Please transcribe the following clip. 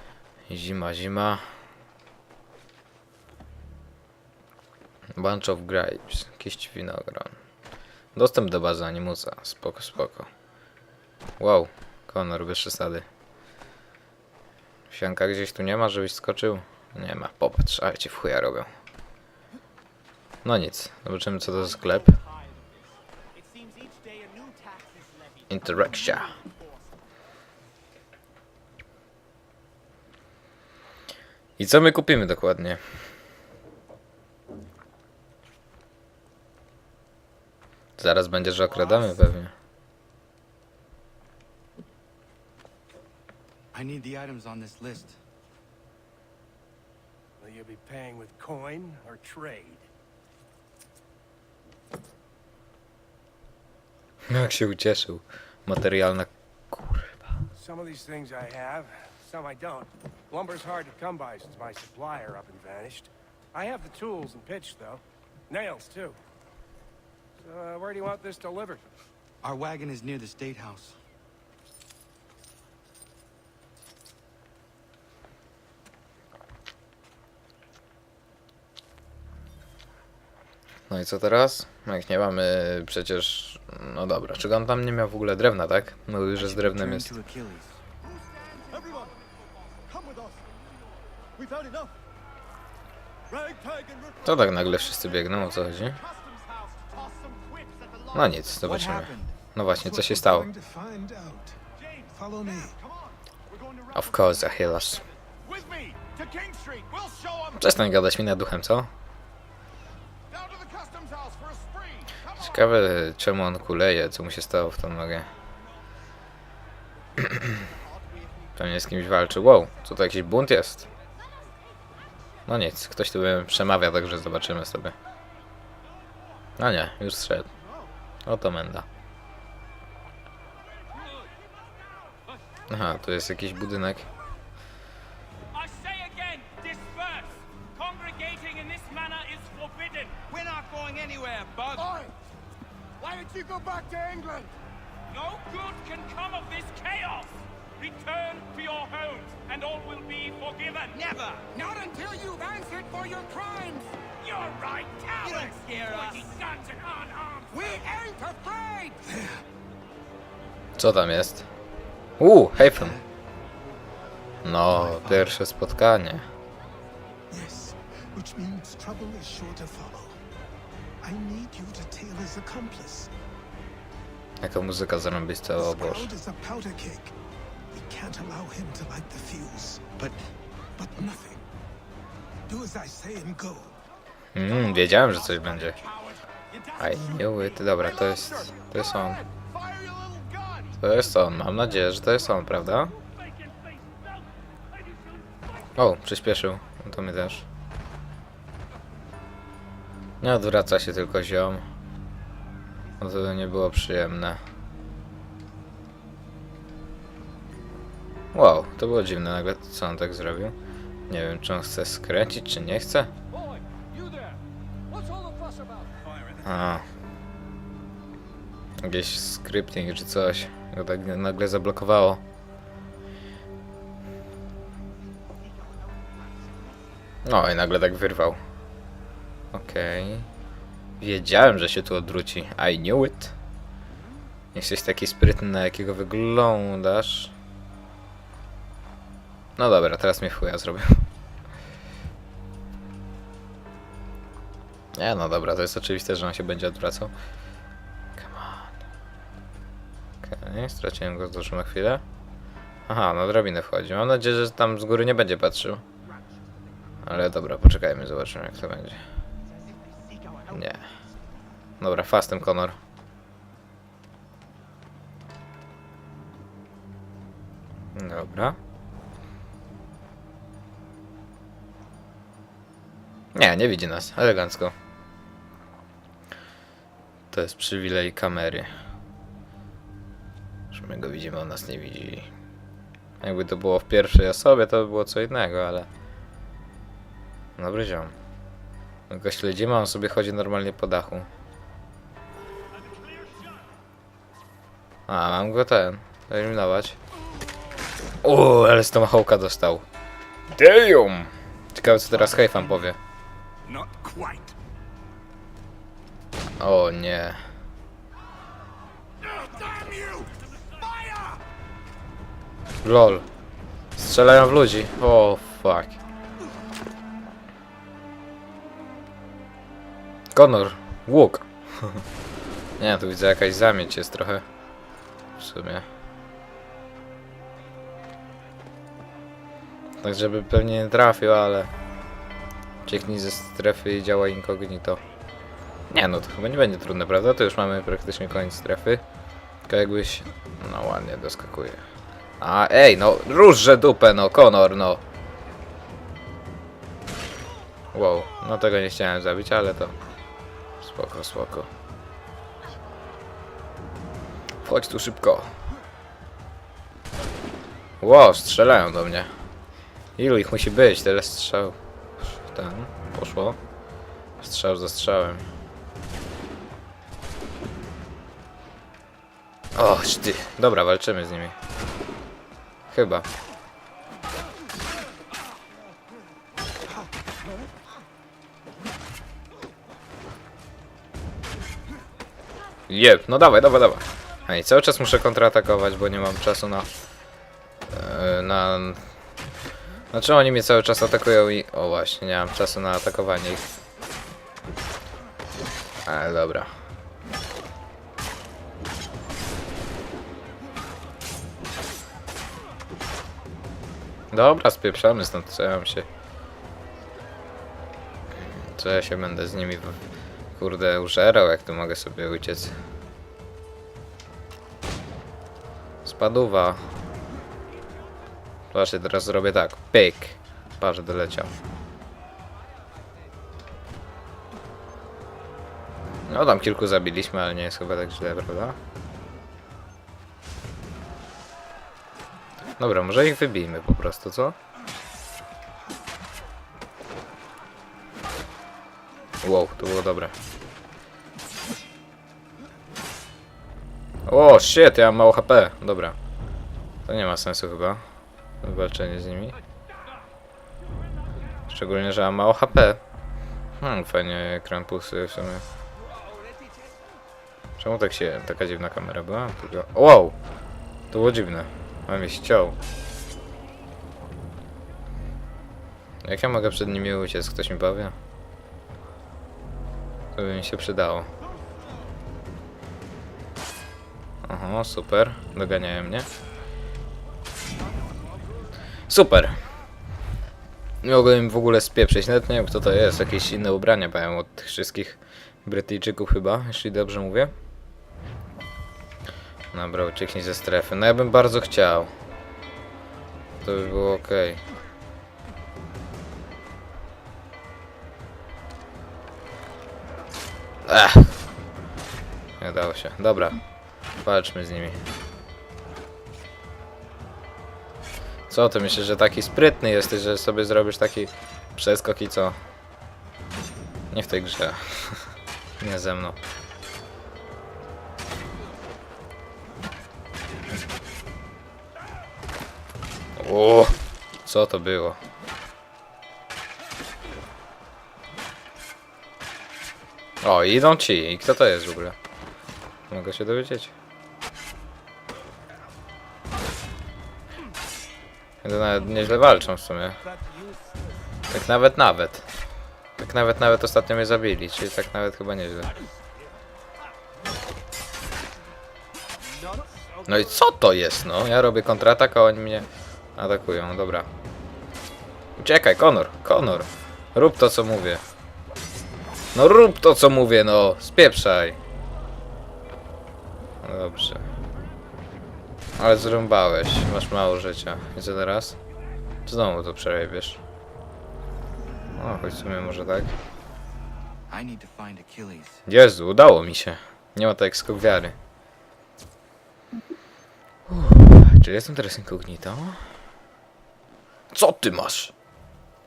Zima, zima. Bunch of grapes. Kiść winogron. Dostęp do bazy animusa. Spoko, spoko. Wow. Konor, bez przesady. Sianka gdzieś tu nie ma, żebyś skoczył? Nie ma. Popatrz, ale ci w chuja robią. No nic. Zobaczymy co to za sklep. Interactia. I co my kupimy dokładnie? Zaraz będzie, że okradamy pewnie. I need the items on this list. Will you be paying with coin or trade? Jak się ucieszył. Materialna kurwa. Some of these things I have, some I don't. Lumber's hard to come by since my supplier up and vanished. I have the tools and pitch, though. Nails, too. So, uh, where do you want this delivered? Our wagon is near the state house. No i co teraz? Jak nie mamy przecież... No dobra, czy on tam nie miał w ogóle drewna, tak? Mówił, że z drewnem jest... To tak nagle wszyscy biegną, o co chodzi? No nic, What zobaczymy. happened? No właśnie, co się stało? Of course, Achilles. Przestań gadać mi na duchem, co? Ciekawe, czemu on kuleje, co mu się stało w tą nogę. Pewnie z kimś walczy. Wow, co to jakiś bunt jest? No nic, ktoś tu przemawia, także zobaczymy sobie. No nie, już zszedł. Oto menda. Aha, tu jest jakiś budynek. Why did you go back to England? No good can come of this chaos. Return to your homes, and all will be forgiven. Never. Not until you've answered for your crimes. You're right, cowards. You don't scare us. Pointing guns and unarmed. We ain't afraid. Co tam jest? Uuu, Haven. No, pierwsze spotkanie. Yes, which means trouble is sure to follow. I need you to tail his accomplice. Jaka muzyka zarąbista, o Boże. Sprout is a powder cake. Can't allow him to light the fuse. But But nothing. Do as I say and go. Mm, wiedziałem, że coś będzie. I knew it. Dobra, to jest... To jest on. To jest on. Mam nadzieję, że to jest on, prawda? O, przyspieszył. No to my też. Nie odwraca się tylko ziom. No to nie było przyjemne. Wow, to było dziwne nagle, co on tak zrobił. Nie wiem, czy on chce skręcić, czy nie chce. A. Jakieś scripting czy coś. Go tak nagle zablokowało. No i nagle tak wyrwał. Okej. Wiedziałem, że się tu odwróci. I knew it. Jesteś taki sprytny, na jakiego wyglądasz. No dobra, teraz mnie chuja zrobił. Nie, no dobra, to jest oczywiste, że on się będzie odwracał. Come on. Okej, straciłem go zdążył na chwilę. Aha, na drabinę wchodzi. Mam nadzieję, że tam z góry nie będzie patrzył. Ale dobra, poczekajmy, zobaczymy jak to będzie. Nie. Dobra, fastem Conor. Dobra. Nie, nie widzi nas. Elegancko. To jest przywilej kamery. Że my go widzimy, on nas nie widzi. Jakby to było w pierwszej osobie, to by było co innego, ale... Dobry ziom. My go śledzimy, on sobie chodzi normalnie po dachu. A, mam go ten. Eliminować. O, ale z Tomahawka dostał. Damn! Ciekawe co teraz Hejfan powie. Not quite. O nie. Fire! Lol. Strzelają w ludzi. O fuck. Konor. Łuk. nie, tu widzę jakaś zamieć jest trochę. W sumie. Tak żeby pewnie nie trafił, ale... Cieknij ze strefy i działa incognito. Nie no, to chyba nie będzie trudne, prawda? To już mamy praktycznie koniec strefy. Tylko jakbyś... No ładnie, doskakuje. A ej, no różże dupę, no Konor, no. Wow, no tego nie chciałem zabić, ale to... Spoko, spoko. Chodź tu szybko. Wow, strzelają do mnie. Ilu ich musi być? Tyle strzał. Ten, poszło. Strzał za strzałem. O, ty. Dobra, walczymy z nimi. Chyba. Jeb, no dawaj, dawaj, dawaj. Ej, cały czas muszę kontratakować, bo nie mam czasu na... e, na... Znaczy oni mnie cały czas atakują i... O właśnie, nie mam czasu na atakowanie ich. Ale dobra. Dobra, spieprzamy stąd, co ja się... Co ja się będę z nimi, kurde, użerał, jak tu mogę sobie uciec. Spaduwa. Właśnie teraz zrobię tak, pyk. Patrz, doleciał. No tam kilku zabiliśmy, ale nie jest chyba tak źle, prawda? Dobra, może ich wybijmy po prostu, co? Wow, to było dobre. O, shit, ja mam mało HP. Dobra. To nie ma sensu chyba. Walczenie z nimi. Szczególnie, że mam mało HP. Hmm, fajnie krampusy w sumie. Czemu tak się, taka dziwna kamera była? Wow! To było dziwne. Mam je ściął. Jak ja mogę przed nimi uciec? Ktoś mi powie? To by mi się przydało. Aha, super. Doganiają mnie. Super! Nie mogłem im w ogóle spieprzyć. Nawet nie wiem kto to jest. Jakieś inne ubrania mają od tych wszystkich Brytyjczyków chyba, jeśli dobrze mówię. Dobra, ucieknij ze strefy. No ja bym bardzo chciał. To by było ok. Ech. Nie dało się. Dobra. Walczmy z nimi. Co ty myślisz, że taki sprytny jesteś, że sobie zrobisz taki przeskok i co? Nie w tej grze. Nie ze mną. O, co to było? O, idą ci. I kto to jest w ogóle? Mogę się dowiedzieć. Nawet nieźle walczą w sumie. Tak nawet nawet. Tak nawet nawet ostatnio mnie zabili, czyli tak nawet chyba nieźle. No i co to jest, no? Ja robię kontratak, a oni mnie atakują, dobra. Uciekaj, Konor, Konor. Rób to, co mówię. No rób to, co mówię, no. Spieprzaj. No dobrze. Ale zrąbałeś, masz mało życia. I co teraz? Znowu to przejebiesz. O, choć w sumie może tak. Jezu, udało mi się. Nie ma to jak skok wiary. Uff, czy jestem teraz incognito? Co ty masz?